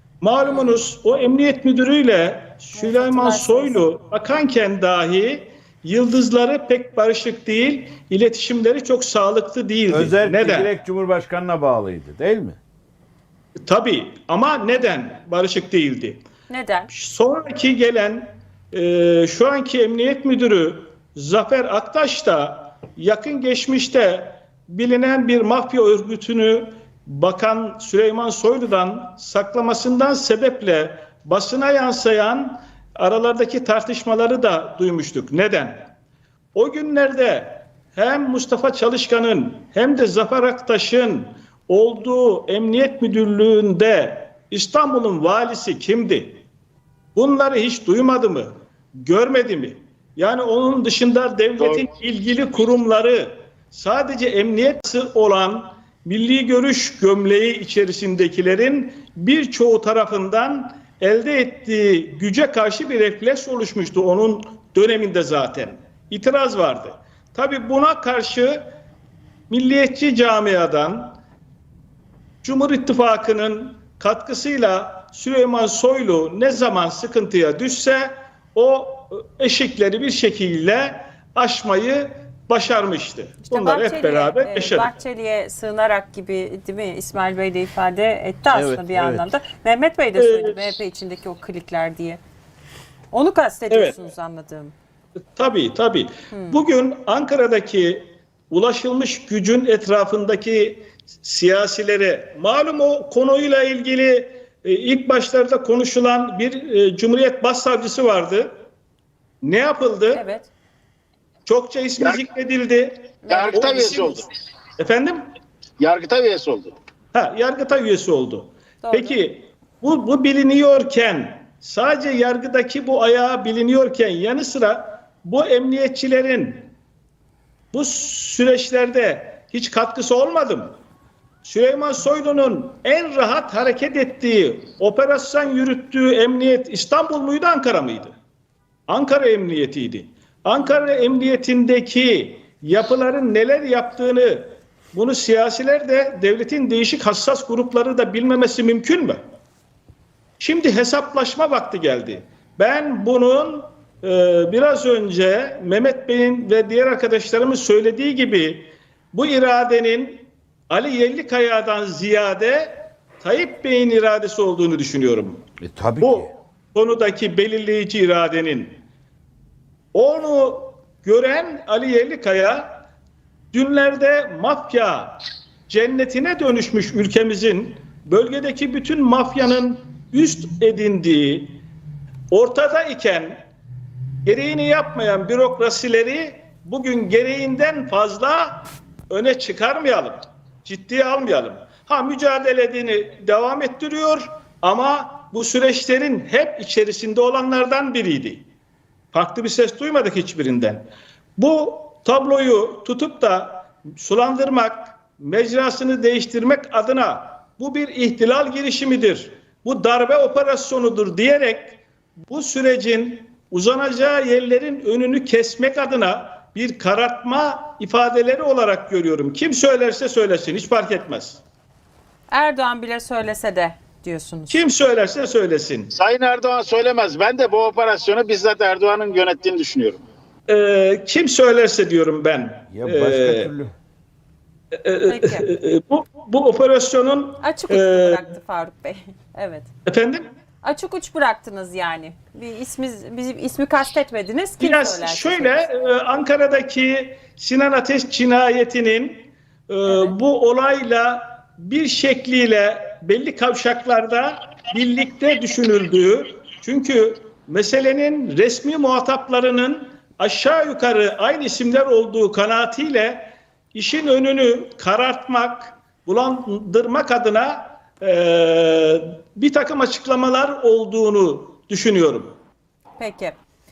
Malumunuz o emniyet müdürüyle Süleyman. Soylu bakanken dahi yıldızları pek barışık değil, iletişimleri çok sağlıklı değildi. Özellikle Neden? direkt Cumhurbaşkanı'na bağlıydı değil mi? Tabii ama neden barışık değildi? Neden? Sonraki gelen e, şu anki emniyet müdürü Zafer Aktaş da yakın geçmişte bilinen bir mafya örgütünü Bakan Süleyman Soylu'dan saklamasından sebeple basına yansıyan aralardaki tartışmaları da duymuştuk. Neden? O günlerde hem Mustafa Çalışkan'ın hem de Zafer Aktaş'ın olduğu emniyet müdürlüğünde İstanbul'un valisi kimdi? Bunları hiç duymadı mı? Görmedi mi? Yani onun dışında devletin ilgili kurumları sadece emniyet olan milli görüş gömleği içerisindekilerin birçoğu tarafından elde ettiği güce karşı bir refleks oluşmuştu onun döneminde zaten. İtiraz vardı. Tabii buna karşı milliyetçi camiadan Cumhur İttifakı'nın katkısıyla Süleyman Soylu ne zaman sıkıntıya düşse o eşikleri bir şekilde aşmayı başarmıştı. İşte Bunları hep beraber e, yaşadık. Bahçeli'ye sığınarak gibi değil mi İsmail Bey de ifade etti aslında Evet, bir evet. anlamda. Mehmet Bey de söyledi Evet. MHP içindeki o klikler diye. Onu kastediyorsunuz anladığım. Tabii tabii. Bugün Ankara'daki ulaşılmış gücün etrafındaki siyasilere malum o konuyla ilgili e, ilk başlarda konuşulan bir e, Cumhuriyet Başsavcısı vardı. Ne yapıldı? Evet. Çokça ismi Yarg- zikredildi. Yargıtay üyesi isim- oldu. Efendim? Yargıtay üyesi oldu. Ha, Yargıtay üyesi oldu. Doğru. Peki bu, bu biliniyorken sadece yargıdaki bu ayağı biliniyorken yanı sıra bu emniyetçilerin bu süreçlerde hiç katkısı olmadı mı? Süleyman Soylu'nun en rahat hareket ettiği, operasyon yürüttüğü emniyet İstanbul muydu, Ankara mıydı? Ankara Emniyetiydi. Ankara Emniyetindeki yapıların neler yaptığını bunu siyasiler de devletin değişik hassas grupları da bilmemesi mümkün mü? Şimdi hesaplaşma vakti geldi. Ben bunun e, biraz önce Mehmet Bey'in ve diğer arkadaşlarımın söylediği gibi bu iradenin Ali Yerlikaya'dan ziyade Tayyip Bey'in iradesi olduğunu düşünüyorum. E, tabii Bu ki. konudaki belirleyici iradenin. Onu gören Ali Yerlikaya dünlerde mafya cennetine dönüşmüş ülkemizin bölgedeki bütün mafyanın üst edindiği ortada iken gereğini yapmayan bürokrasileri bugün gereğinden fazla öne çıkarmayalım. Ciddiye almayalım. Ha mücadelelerini devam ettiriyor ama bu süreçlerin hep içerisinde olanlardan biriydi. Farklı bir ses duymadık hiçbirinden. Bu tabloyu tutup da sulandırmak, mecrasını değiştirmek adına bu bir ihtilal girişimidir. Bu darbe operasyonudur diyerek bu sürecin uzanacağı yerlerin önünü kesmek adına bir karartma ifadeleri olarak görüyorum. Kim söylerse söylesin hiç fark etmez. Erdoğan bile söylese de diyorsunuz. Kim söylerse söylesin. Sayın Erdoğan söylemez. Ben de bu operasyonu bizzat Erdoğan'ın yönettiğini düşünüyorum. Ee, kim söylerse diyorum ben. Ya başka Ee, türlü. Peki. e, bu, bu operasyonun Açık uç Ee, bıraktı Faruk Bey. Evet. efendim Açık uç bıraktınız yani. Bir ismi, bizim ismi kastetmediniz. Kim Biraz söylerse şöyle e, Ankara'daki Sinan Ateş cinayetinin e, bu olayla bir şekliyle belli kavşaklarda birlikte düşünüldüğü çünkü meselenin resmi muhataplarının aşağı yukarı aynı isimler olduğu kanaatiyle işin önünü karartmak, bulandırmak adına e, bir takım açıklamalar olduğunu düşünüyorum. Peki.